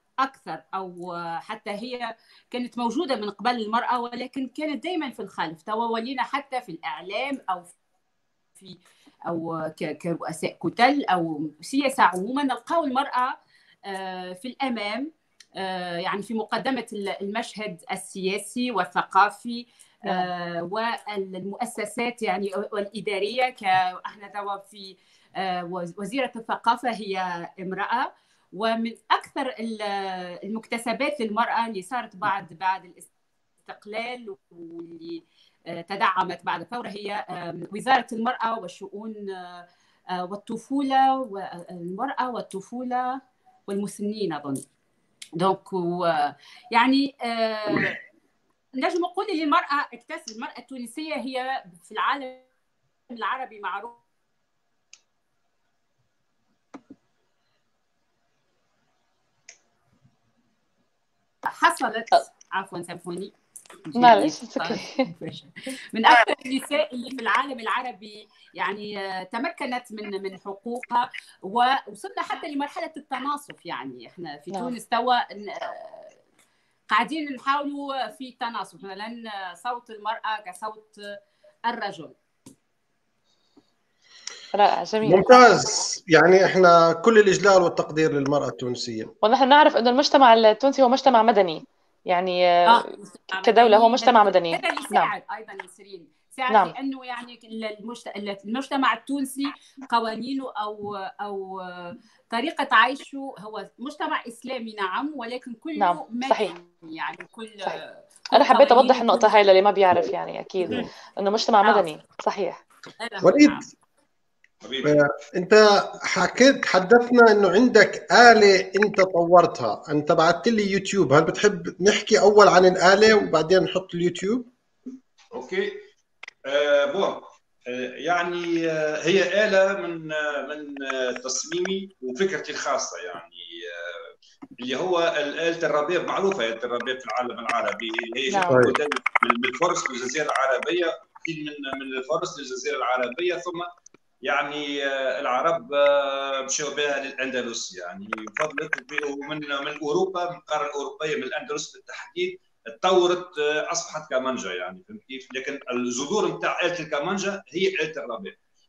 أكثر أو حتى هي كانت موجودة من قبل المرأة ولكن كانت دائما في الخلف. تولينا حتى في الإعلام أو في أو كرؤساء كتل أو سياسة عموما نلقاو المرأة آه، في الأمام آه، يعني في مقدمة المشهد السياسي والثقافي آه، والمؤسسات يعني والإدارية كإحنا توا في وزيرة الثقافة هي امرأة. ومن أكثر المكتسبات للمرأة اللي صارت بعد بعد الاستقلال واللي آه، تدعمت بعد الثورة هي وزارة المرأة والشؤون آه، والطفولة والمرأة والطفولة والمسنين أظن. دونك يعني نجم نقول المرأة اكتسب المرأة التونسية هي في العالم العربي معروف حصلت عفوا سامحوني. معلش من أكثر النساء اللي في العالم العربي يعني آه، تمكنت من من حقوقها ووصلنا حتى لمرحلة التناصف يعني. إحنا في نعم. تونس توا قاعدين نحاولوا في التناصف. مثلا صوت المرأة كصوت الرجل. رائع جميل ممتاز يعني إحنا كل الإجلال والتقدير للمرأة التونسية ونحن نعرف إنه المجتمع التونسي هو مجتمع مدني يعني آه. كدولة هو مجتمع مدني هذا اللي يساعد نعم. أيضا نسرين ساعد نعم. لأنه يعني المجتمع التونسي قوانينه أو أو طريقة عيشه هو مجتمع إسلامي نعم ولكن كله نعم. صحيح. يعني كل صحيح. أنا حبيت أوضح النقطة هاي للي ما بيعرف يعني أكيد إنه مجتمع نعم. مدني صحيح وليد آه، انت حكيت حدثنا انه عندك آلة انت طورتها. انت بعثت لي يوتيوب. هل بتحب نحكي أول عن الآلة وبعدين نحط اليوتيوب؟ أوكي. آه بون آه يعني آه هي آلة من آه من تصميمي وفكرتي الخاصة يعني آه اللي هو آلة الربيب معروفة آلة الربيب في العالم العربي. هي نعم. من الفرس للجزيرة العربية من من الفرس للجزيرة العربية. ثم يعني آه، العرب آه، مشاو بها للأندلس. يعني فضلت من من أوروبا من القارة الأوروبية من الأندلس بالتحديد تطورت آه، أصبحت كمانجا يعني فهمت كيف؟ لكن الجذور نتاع آلة الكمانجا هي آلة الربيع.